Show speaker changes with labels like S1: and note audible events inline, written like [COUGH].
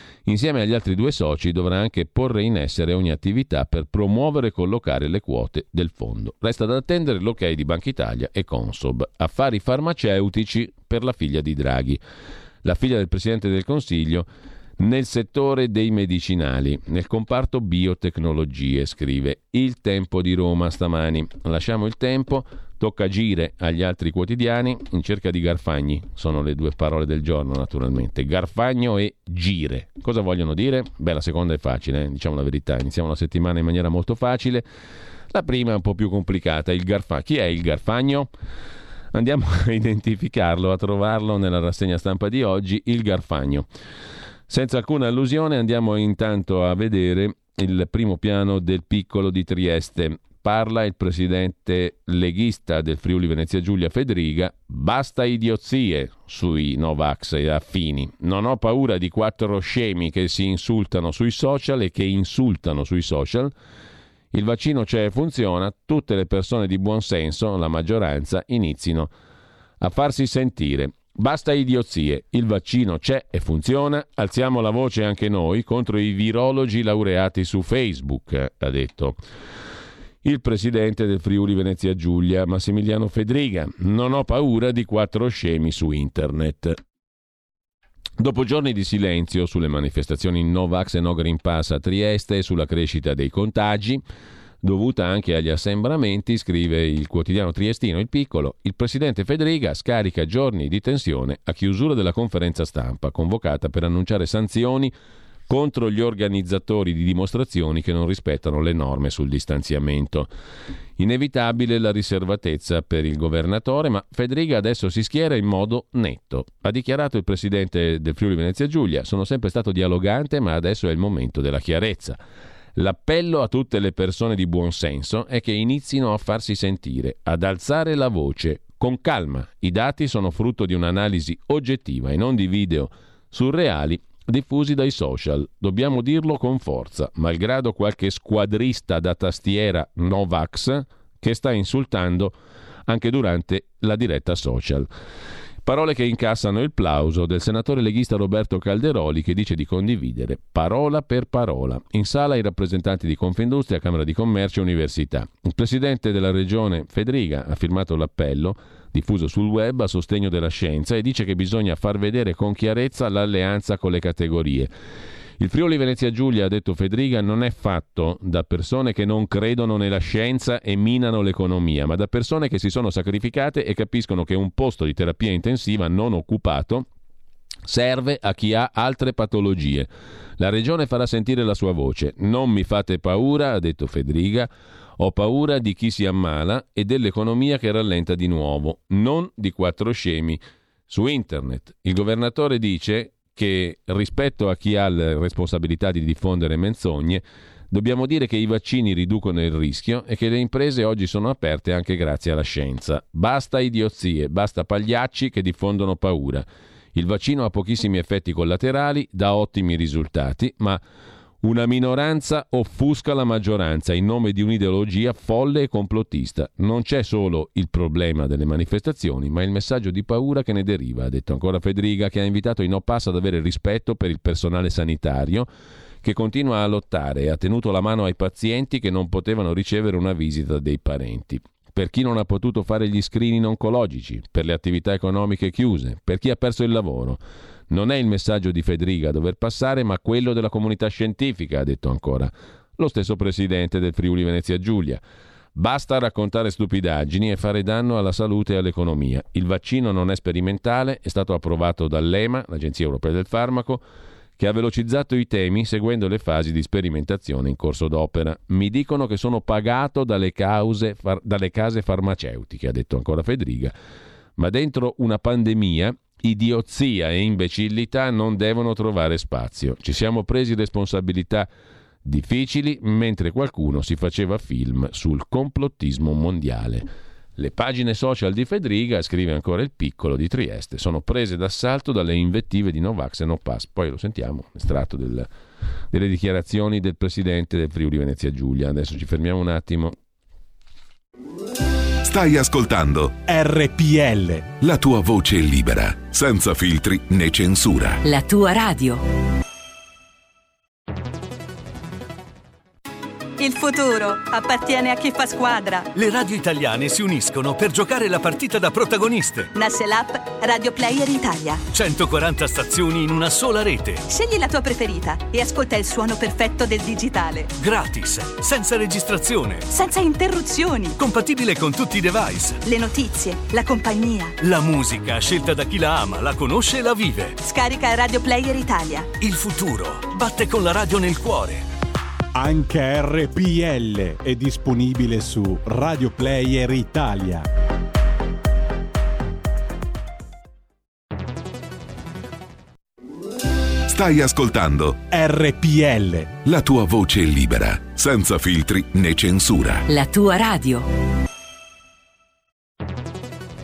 S1: Insieme agli altri due soci dovrà anche porre in essere ogni attività per promuovere e collocare le quote del fondo. Resta da attendere l'ok di Banca Italia e Consob. Affari farmaceutici per la figlia di Draghi. La figlia del Presidente del Consiglio nel settore dei medicinali, nel comparto biotecnologie, scrive Il Tempo di Roma stamani. Lasciamo il tempo, tocca agire agli altri quotidiani in cerca di Garfagni. Sono le due parole del giorno, naturalmente. Garfagno e gire. Cosa vogliono dire? Beh, la seconda è facile, eh? diciamo la verità. Iniziamo la settimana in maniera molto facile. La prima è un po' più complicata. Il Garfagno. Chi è il Garfagno? Andiamo [LAUGHS] a identificarlo, a trovarlo nella rassegna stampa di oggi, il Garfagno. Senza alcuna allusione andiamo intanto a vedere il primo piano del piccolo di Trieste. Parla il presidente leghista del Friuli Venezia Giulia Federiga. Basta idiozie sui Novax e affini. Non ho paura di quattro scemi che si insultano sui social e che insultano sui social. Il vaccino c'è e funziona. Tutte le persone di buon senso, la maggioranza, inizino a farsi sentire. Basta idiozie, il vaccino c'è e funziona, alziamo la voce anche noi contro i virologi laureati su Facebook, ha detto il presidente del Friuli Venezia Giulia, Massimiliano Fedriga. Non ho paura di quattro scemi su internet. Dopo giorni di silenzio sulle manifestazioni Novax e No Green Pass a Trieste e sulla crescita dei contagi, dovuta anche agli assembramenti, scrive il quotidiano triestino Il Piccolo, il presidente Federica scarica giorni di tensione a chiusura della conferenza stampa convocata per annunciare sanzioni contro gli organizzatori di dimostrazioni che non rispettano le norme sul distanziamento. Inevitabile la riservatezza per il governatore, ma Federica adesso si schiera in modo netto. Ha dichiarato il presidente del Friuli Venezia Giulia, sono sempre stato dialogante, ma adesso è il momento della chiarezza. L'appello a tutte le persone di buon senso è che inizino a farsi sentire, ad alzare la voce, con calma. I dati sono frutto di un'analisi oggettiva e non di video surreali diffusi dai social. Dobbiamo dirlo con forza, malgrado qualche squadrista da tastiera Novax che sta insultando anche durante la diretta social. Parole che incassano il plauso del senatore leghista Roberto Calderoli che dice di condividere parola per parola. In sala i rappresentanti di Confindustria, Camera di Commercio e Università. Il presidente della regione Federica ha firmato l'appello diffuso sul web a sostegno della scienza e dice che bisogna far vedere con chiarezza l'alleanza con le categorie. Il Friuli Venezia Giulia, ha detto Federica, non è fatto da persone che non credono nella scienza e minano l'economia, ma da persone che si sono sacrificate e capiscono che un posto di terapia intensiva non occupato serve a chi ha altre patologie. La regione farà sentire la sua voce. Non mi fate paura, ha detto Federica. Ho paura di chi si ammala e dell'economia che rallenta di nuovo, non di quattro scemi su internet. Il governatore dice che rispetto a chi ha la responsabilità di diffondere menzogne, dobbiamo dire che i vaccini riducono il rischio e che le imprese oggi sono aperte anche grazie alla scienza. Basta idiozie, basta pagliacci che diffondono paura. Il vaccino ha pochissimi effetti collaterali, dà ottimi risultati, ma una minoranza offusca la maggioranza in nome di un'ideologia folle e complottista. Non c'è solo il problema delle manifestazioni, ma il messaggio di paura che ne deriva, ha detto ancora Federica, che ha invitato i no pass ad avere rispetto per il personale sanitario che continua a lottare e ha tenuto la mano ai pazienti che non potevano ricevere una visita dei parenti. per chi non ha potuto fare gli screening oncologici, per le attività economiche chiuse, per chi ha perso il lavoro. Non è il messaggio di Federica a dover passare, ma quello della comunità scientifica, ha detto ancora lo stesso presidente del Friuli Venezia Giulia. Basta raccontare stupidaggini e fare danno alla salute e all'economia. Il vaccino non è sperimentale, è stato approvato dall'EMA, l'Agenzia Europea del Farmaco, che ha velocizzato i temi seguendo le fasi di sperimentazione in corso d'opera. Mi dicono che sono pagato dalle, cause, far, dalle case farmaceutiche, ha detto ancora Federica, ma dentro una pandemia idiozia e imbecillità non devono trovare spazio. Ci siamo presi responsabilità difficili mentre qualcuno si faceva film sul complottismo mondiale. Le pagine social di Federica, scrive ancora il piccolo di Trieste, sono prese d'assalto dalle invettive di Novax e No Pass. Poi lo sentiamo, estratto del, delle dichiarazioni del presidente del Friuli Venezia Giulia. Adesso ci fermiamo un attimo.
S2: Stai ascoltando
S3: RPL.
S2: La tua voce libera, senza filtri né censura.
S4: La tua radio.
S5: Il futuro appartiene a chi fa squadra.
S3: Le radio italiane si uniscono per giocare la partita da protagoniste.
S5: Nasce l'app Radio Player Italia.
S3: 140 stazioni in una sola rete.
S5: Scegli la tua preferita e ascolta il suono perfetto del digitale.
S3: Gratis, senza registrazione.
S5: Senza interruzioni.
S3: Compatibile con tutti i device.
S5: Le notizie, la compagnia.
S3: La musica, scelta da chi la ama, la conosce e la vive.
S5: Scarica Radio Player Italia.
S3: Il futuro batte con la radio nel cuore.
S6: Anche RPL è disponibile su Radio Player Italia.
S2: Stai ascoltando
S6: RPL.
S2: La tua voce libera, senza filtri né censura.
S4: La tua radio.